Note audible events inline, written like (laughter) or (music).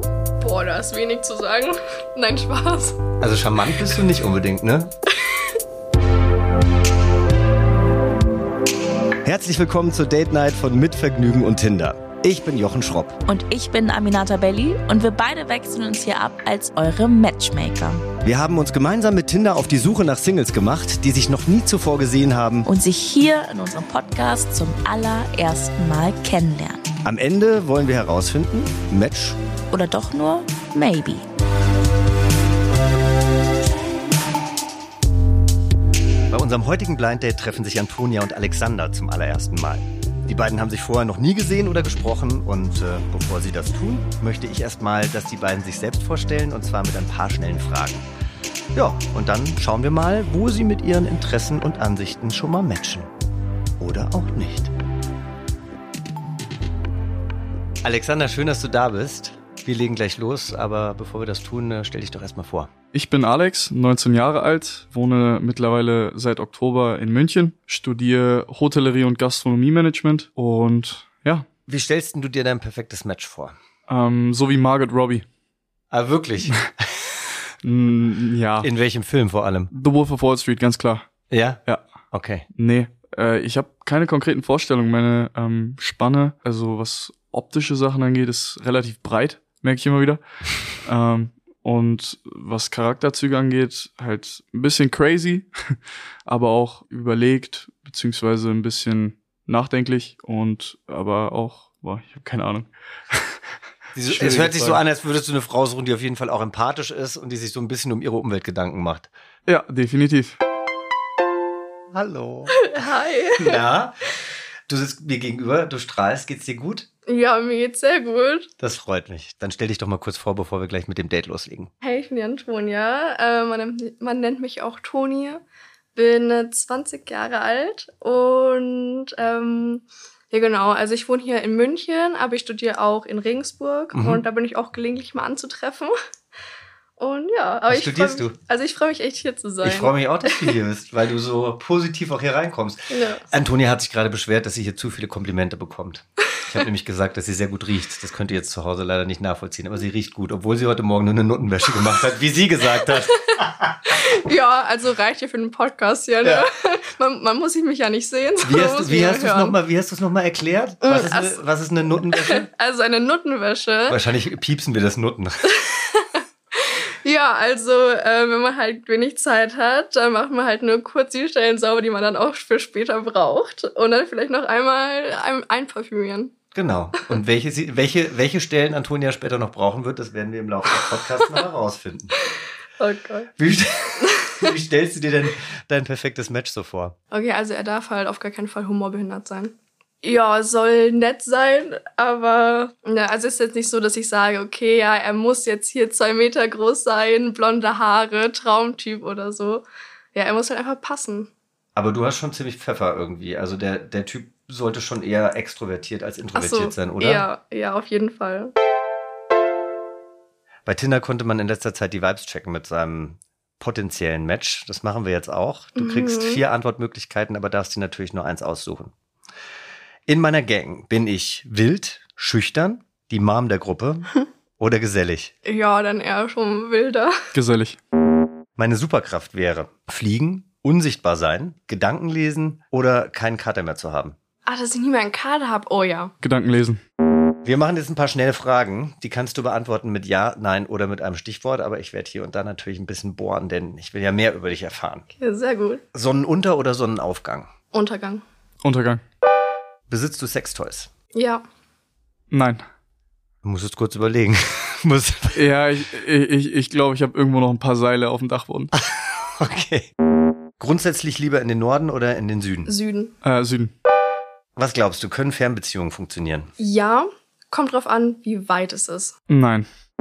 Boah, da ist wenig zu sagen. (laughs) Nein, Spaß. Also charmant bist du nicht unbedingt, ne? Herzlich willkommen zur Date Night von Mitvergnügen und Tinder. Ich bin Jochen Schropp. Und ich bin Aminata Belli und wir beide wechseln uns hier ab als eure Matchmaker. Wir haben uns gemeinsam mit Tinder auf die Suche nach Singles gemacht, die sich noch nie zuvor gesehen haben. Und sich hier in unserem Podcast zum allerersten Mal kennenlernen. Am Ende wollen wir herausfinden, Match Oder doch nur maybe. Bei unserem heutigen Blind Date treffen sich Antonia und Alexander zum allerersten Mal. Die beiden haben sich vorher noch nie gesehen oder gesprochen und äh, bevor sie das tun, möchte ich erstmal, dass die beiden sich selbst vorstellen und zwar mit ein paar schnellen Fragen. Ja, und dann schauen wir mal, wo sie mit ihren Interessen und Ansichten schon mal matchen. Oder auch nicht. Alexander, schön, dass du da bist. Wir legen gleich los, aber bevor wir das tun, äh, stell dich doch erstmal vor. (laughs) Ich bin Alex, 19 Jahre alt, wohne mittlerweile seit Oktober in München, studiere Hotellerie und Gastronomiemanagement und ja, Wie stellst denn du dir dein perfektes Match vor? ähm, so wie Margaret Robbie. Ah, wirklich? Mm, ja. In welchem Film vor allem? The Wolf of Wall Street, ganz klar. Ja? Ja. Okay. Nee, äh, ich habe keine konkreten Vorstellungen. Meine ähm, Spanne, also was optische Sachen angeht, ist relativ breit, merke ich immer wieder. ähm, und was Charakterzüge angeht, halt ein bisschen crazy, (laughs) aber auch überlegt, beziehungsweise ein bisschen nachdenklich und aber auch, boah, ich habe keine Ahnung. Es Schwierige hört sich so Frage. an, als würdest du eine Frau suchen, die auf jeden Fall auch empathisch ist und die sich so ein bisschen um ihre Umwelt Gedanken macht. Ja, definitiv. Hallo. Hi. (laughs) Ja. Du sitzt mir gegenüber, du strahlst, geht's dir gut? Ja, mir geht's sehr gut. Das freut mich. Dann stell dich doch mal kurz vor, bevor wir gleich mit dem Date loslegen. Hey, ich bin die Antonia. Äh, man, nennt, man nennt mich auch Toni. Bin äh, 20 Jahre alt und ähm, ja genau, also ich wohne hier in München, aber ich studiere auch in Regensburg Mhm. und da bin ich auch gelegentlich mal anzutreffen. Und ja, aber Was ich studierst freu mich, Also ich freue mich echt hier zu sein. Ich freue mich auch, dass du hier bist, weil du so positiv auch hier reinkommst. ja. Antonia hat sich gerade beschwert, dass sie hier zu viele Komplimente bekommt. Ich habe (laughs) nämlich gesagt, dass sie sehr gut riecht. Das könnt ihr jetzt zu Hause leider nicht nachvollziehen, aber sie riecht gut, obwohl sie heute Morgen nur eine Nuttenwäsche gemacht hat, wie sie gesagt hat. ja, also reicht ja für den Podcast hier. Ne? Ja. (laughs) Man, man muss mich ja nicht sehen. Wie man hast, muss du- wie mich hast du ja hören. Äh, es also nochmal, wie hast du es noch mal erklärt? Was ist, ach eine, so. was ist eine Nuttenwäsche? Also eine Nuttenwäsche. (laughs) Wahrscheinlich piepsen wir das Nutten. Ja, also äh, wenn man halt wenig Zeit hat, dann macht man halt nur kurz die Stellen sauber, die man dann auch für später braucht. Und dann vielleicht noch einmal ein, einparfümieren. (laughs) Genau. Und welche, sie- welche, welche Stellen Antonia später noch brauchen wird, das werden wir im Laufe des Podcasts noch herausfinden. Oh Gott. (laughs) Wie, st- (laughs) wie stellst du dir denn dein perfektes Match so vor? Okay, also er darf halt auf gar keinen Fall humorbehindert sein. Ja, soll nett sein, aber ne, also ist jetzt nicht so, dass ich sage, okay, ja, er muss jetzt hier zwei Meter groß sein, blonde Haare, Traumtyp oder so. Ja, er muss halt einfach passen. Aber du hast schon ziemlich Pfeffer irgendwie. Also der, der Typ sollte schon eher extrovertiert als Ach introvertiert so, sein, oder? Ja, ja, auf jeden Fall. Bei Tinder konnte man in letzter Zeit die Vibes checken mit seinem potenziellen Match. Das machen wir jetzt auch. Du kriegst Mhm. vier Antwortmöglichkeiten, aber darfst dir natürlich nur eins aussuchen. In meiner Gang bin ich wild, schüchtern, die Mom der Gruppe oder gesellig. Ja, dann eher schon wilder. (laughs) Gesellig. Meine Superkraft wäre fliegen, unsichtbar sein, Gedanken lesen oder keinen Kater mehr zu haben. Ah, dass ich nie mehr einen Kader habe. Oh ja. Gedanken lesen. Wir machen jetzt ein paar schnelle Fragen. Die kannst du beantworten mit Ja, Nein oder mit einem Stichwort. Aber ich werde hier und da natürlich ein bisschen bohren, denn ich will ja mehr über dich erfahren. Ja, sehr gut. Sonnenunter- oder Sonnenaufgang? Untergang. Untergang. Besitzt du Sextoys? Ja. Nein. Du musst es kurz überlegen. (laughs) Muss. Ja, ich glaube, ich, ich, glaube, ich habe irgendwo noch ein paar Seile auf dem Dachboden. Okay. Grundsätzlich lieber in den Norden oder in den Süden? Süden. Äh, Süden. Was glaubst du, können Fernbeziehungen funktionieren? Ja. Kommt drauf an, wie weit es ist. Nein.